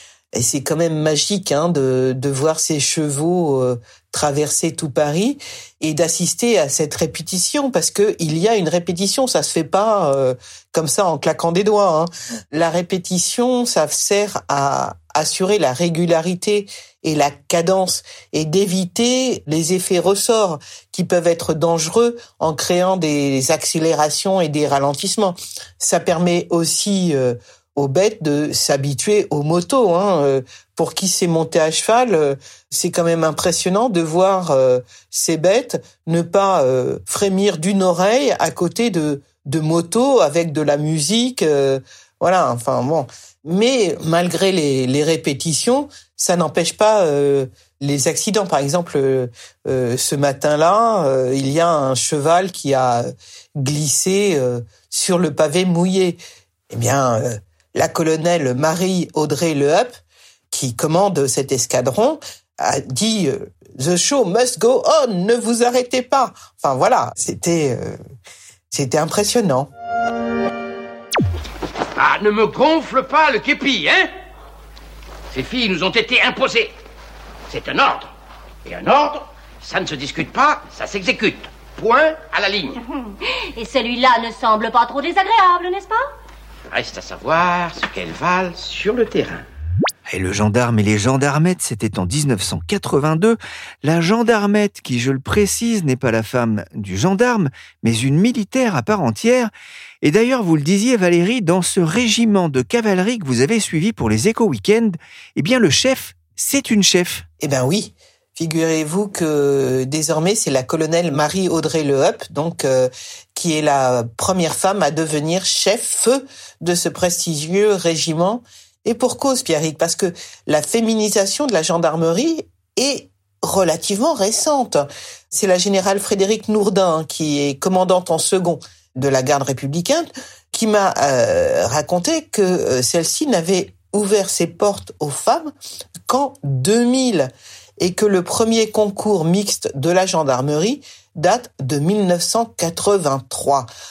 Et c'est quand même magique hein, de, de voir ces chevaux traverser tout Paris et d'assister à cette répétition parce que il y a une répétition, ça se fait pas euh, comme ça en claquant des doigts. Hein. La répétition, ça sert à assurer la régularité et la cadence et d'éviter les effets ressorts qui peuvent être dangereux en créant des accélérations et des ralentissements. Ça permet aussi euh, aux bêtes de s'habituer aux motos. Hein. Euh, pour qui s'est monté à cheval, euh, c'est quand même impressionnant de voir euh, ces bêtes ne pas frémir d'une oreille à côté de de motos avec de la musique. voilà, enfin bon. Mais malgré les, les répétitions, ça n'empêche pas les accidents. Par exemple, ce matin-là, il y a un cheval qui a glissé sur le pavé mouillé. Eh bien, la colonelle Marie-Audrey Lehup, qui commande cet escadron, a dit euh, The show must go on, ne vous arrêtez pas. Enfin voilà, c'était euh, c'était impressionnant. Ah, ne me gonfle pas le képi, hein? Ces filles nous ont été imposées. C'est un ordre. Et un ordre, ça ne se discute pas, ça s'exécute. Point à la ligne. Et celui-là ne semble pas trop désagréable, n'est-ce pas? Reste à savoir ce qu'elles valent sur le terrain. Et le gendarme et les gendarmettes, c'était en 1982. La gendarmette, qui, je le précise, n'est pas la femme du gendarme, mais une militaire à part entière. Et d'ailleurs, vous le disiez, Valérie, dans ce régiment de cavalerie que vous avez suivi pour les éco-weekends, eh bien, le chef, c'est une chef. Eh ben oui. Figurez-vous que désormais c'est la colonelle Marie-Audrey Lehup, donc euh, qui est la première femme à devenir chef de ce prestigieux régiment. Et pour cause, Pierrick, parce que la féminisation de la gendarmerie est relativement récente. C'est la générale Frédéric Nourdin, qui est commandante en second de la garde républicaine, qui m'a euh, raconté que euh, celle-ci n'avait ouvert ses portes aux femmes qu'en 2000 et que le premier concours mixte de la gendarmerie date de 1983.